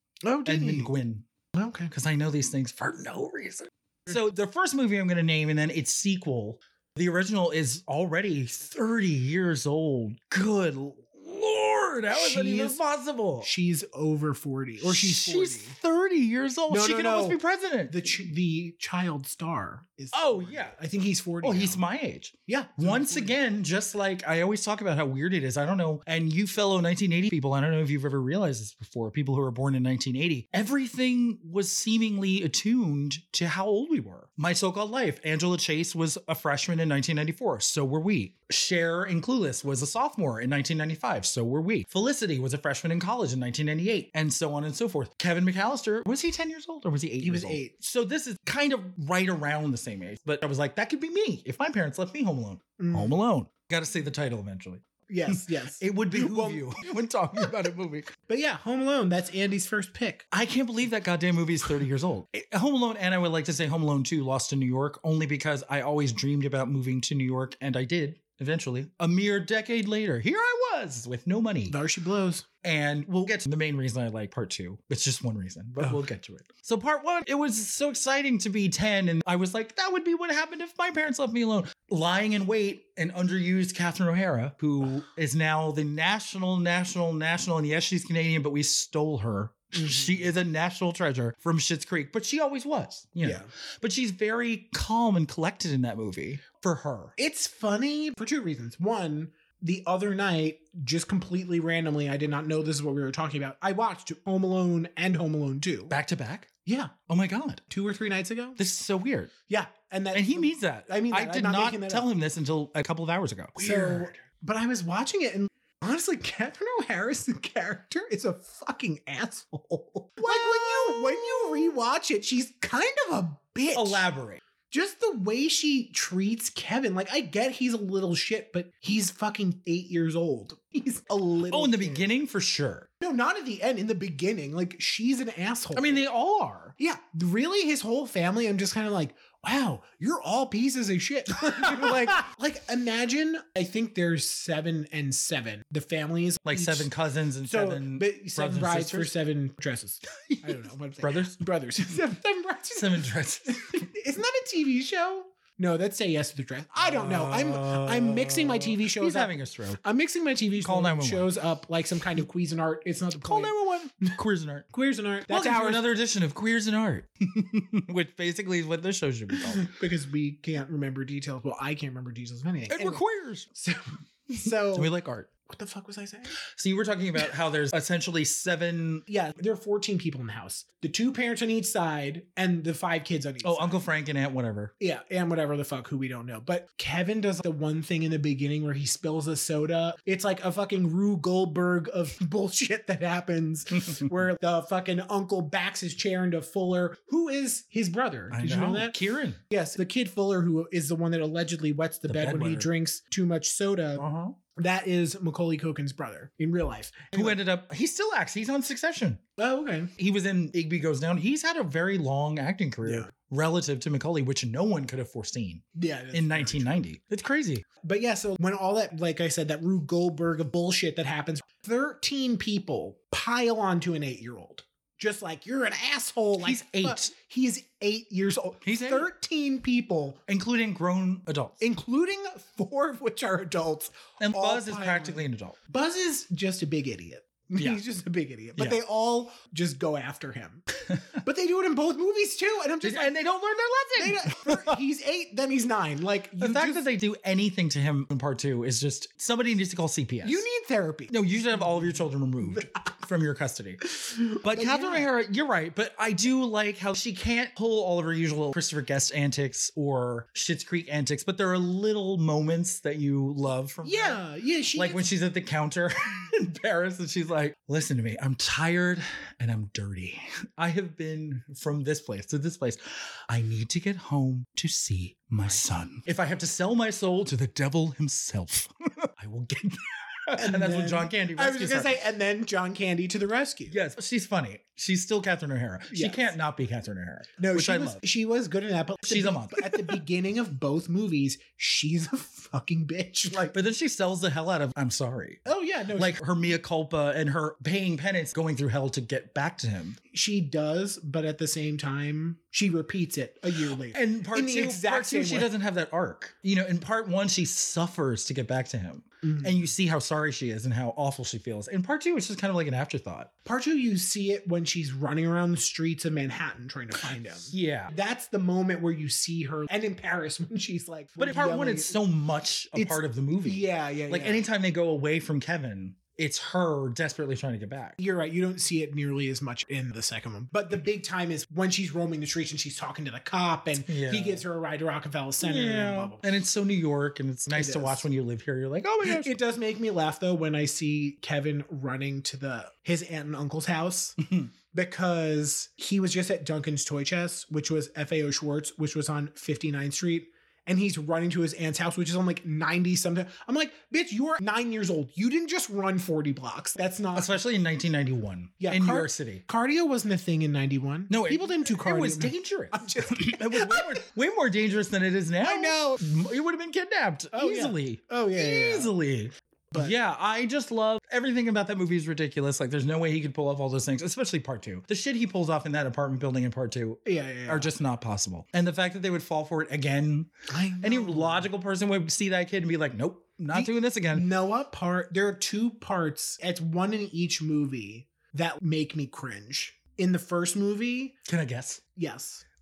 Oh, did Edmund he? Gwynn. Okay. Because I know these things for no reason. So the first movie I'm going to name, and then its sequel, the original is already 30 years old. Good lord, how is that She even is- possible? She's over forty, or she's forty. she's 30 years old. No, she no, could no. almost be president. the ch- the child star is. Oh, 40. yeah. I think he's forty. oh, he's now. my age. Yeah. Once again, just like I always talk about how weird it is. I don't know. And you fellow 1980 people, I don't know if you've ever realized this before, people who were born in 1980, everything was seemingly attuned to how old we were. My so called life, Angela Chase was a freshman in 1994. So were we. Cher in Clueless was a sophomore in 1995. So were we. Felicity was a freshman in college in 1998, and so on and so forth. Kevin McAllister, was he 10 years old or was he eight? He was years old? eight. So this is kind of right around the same age. But I was like, that could be me if my parents left me home alone. Mm. Home Alone. Got to say the title eventually. Yes, yes. It would behoove Well- you when talking about a movie. but yeah, Home Alone, that's Andy's first pick. I can't believe that goddamn movie is 30 years old. It- Home Alone, and I would like to say Home Alone 2, Lost in New York, only because I always dreamed about moving to New York, and I did eventually. A mere decade later, here I was with no money. There she blows. And we'll get to the main reason I like part two. It's just one reason, but we'll get to it. So, part one, it was so exciting to be 10. And I was like, that would be what happened if my parents left me alone. Lying in wait and underused Catherine O'Hara, who is now the national, national, national. And yes, she's Canadian, but we stole her. She is a national treasure from Schitt's Creek, but she always was. You know? Yeah. But she's very calm and collected in that movie for her. It's funny for two reasons. One, the other night, just completely randomly, I did not know this is what we were talking about. I watched Home Alone and Home Alone 2. Back to back? Yeah, Oh my God. two or three nights ago. This is so weird. Yeah, and that And he means that. I mean I that. I'm did not not, making that tell up. him this until a couple of hours ago. So- But I was watching it, and honestly, Catherine O'Hara's character is a fucking asshole. Like when you when you rewatch it, she's kind of a bitch. Elaborate. just the way she treats Kevin, like I get he's a little shit, but he's fucking eight years old. He's a little. Oh, in the kid. beginning, for sure. No, not at the end. In the beginning, like she's an asshole. I mean, they all are. yeah, really, his whole family. I'm just kind of like, wow, you're all pieces of shit. like, like imagine. I think there's seven and seven. The families Like each- seven cousins and So, seven but seven brothers and brides for sisters? seven dresses. I don't know what I'm saying. brothers. Brothers, seven brides. for Seven dresses. Isn't that a TV show? No, that's Say Yes to the Dress. I don't know. I'm I'm mixing my TV shows Uh, He's up. having a stroke. I'm mixing my TV Call show 911. shows up like some kind of Cuisinart. It's not the Call point. 911. Queers and art. Queers and art. That's That's Welcome to ours another edition of Queers and Art, which basically is what this show should be called. because we can't remember details. Well, I can't remember details of anything. And we're Anyway, queers. so, so And we like art. what the fuck was I saying? So you were talking about how there's essentially seven. Yeah, there are 14 people in the house. The two parents on each side and the five kids on each Oh, side. Uncle Frank and Aunt whatever. Yeah, and whatever the fuck, who we don't know. But Kevin does the one thing in the beginning where he spills a soda. It's like a fucking Rue Goldberg of bullshit that happens, where the fucking uncle backs his chair into Fuller, who is his brother. Did you know that? Kieran. Yes, the kid Fuller, who is the one that allegedly wets the, The bed, when he bedwetter. drinks too much soda, Uh-huh. that is Macaulay Culkin's brother in real life. Who ended up? He still acts. He's on Succession. Oh, okay. He was in Igby Goes Down. He's had a very long acting career Yeah. relative to Macaulay, which no one could have foreseen Yeah. that's in very true. 1990. It's crazy. But yeah, so when all that, like I said, that Rue Goldberg of bullshit that happens, 13 people pile onto an eight year old. Just like, you're an asshole. Like, He's fuck. eight, He is eight years old. He's eight. 13 people, including grown adults. including four of which are adults. and all Buzz is pile practically an adult. Buzz is just a big idiot. Yeah. He's just a big idiot. But they Yeah. all just go after him. but they do it in both movies too. And I'm just like, and they don't learn their they lesson. don't- he's eight, then he's nine. Like, you, the fact just- that they do anything to him in part two is just somebody needs to call CPS. you need therapy. no, you should have all of your children removed from your custody. But, Catherine yeah. O'Hara, you're right. But I do like how she can't pull all of her usual Christopher Guest antics or Schitt's Creek antics, but there are little moments that you love from her. Yeah, yeah. She like gets- when she's at the counter in Paris and she's like, listen to me, I'm tired and I'm dirty. I have been from this place to this place. I need to get home to see my son. If I have to sell my soul to the devil himself, I will get there. And, And that's when then- John Candy I was rescues just gonna her. say, and then John Candy to the rescue. Yes, she's funny. She's still Catherine O'Hara. She Yes. can't not be Catherine O'Hara. No, Which she I was love. she was good in that, but She's a monster. at the beginning of both movies, she's a fucking bitch. Like, But then she sells the hell out of I'm sorry. oh yeah, no, Like her mea culpa and her paying penance going through hell to get back to him. she does, but at the same time, she repeats it a year later. And part In the two, exact part two same she way. doesn't have that arc. You know, in part one, she suffers to get back to him. Mhm. And you see how sorry she is and how awful she feels. In part two, it's just kind of like an afterthought. Part two, you see it when she's running around the streets of Manhattan trying to find him. Yeah. That's the moment where you see her, and in Paris when she's like, But in part one, yelling- it's so much a It's- part of the movie. yeah, yeah, Like yeah. anytime they go away from Kevin, it's her desperately trying to get back. You're right. You don't see it nearly as much in the second one. But the big time is when she's roaming the streets and she's talking to the cop and Yeah. he gives her a ride to Rockefeller Center and blah, blah, blah. And it's so New York and it's nice It to is. watch when you live here. You're like, oh my gosh. It does make me laugh though when I see Kevin running to the his aunt and uncle's house Mm-hmm. because he was just at Duncan's Toy Chest, which was FAO Schwartz, which was on 59th Street. And he's running to his aunt's house, which is on like 90 something. I'm like, bitch, you're nine years old. You didn't just run 40 blocks. That's not Especially in 1991 Yeah, in car- New York City. cardio wasn't a thing in 91. No, it- people didn't do It cardio. was man. dangerous. I'm just it was way more, way more dangerous than it is now. I know. You would have been kidnapped Oh, yeah. easily. Oh yeah, yeah, yeah. Easily. But- yeah, I just love everything about that movie is ridiculous. Like there's no way he could pull off all those things, especially part two. The shit he pulls off in that apartment building in part two yeah, yeah, yeah. are just not possible. And the fact that they would fall for it again. I Any know. logical person would see that kid and be like, Nope, not The- doing this again. Noah part. There are two parts. It's one in each movie that make me cringe. In the first movie, Can I guess? yes,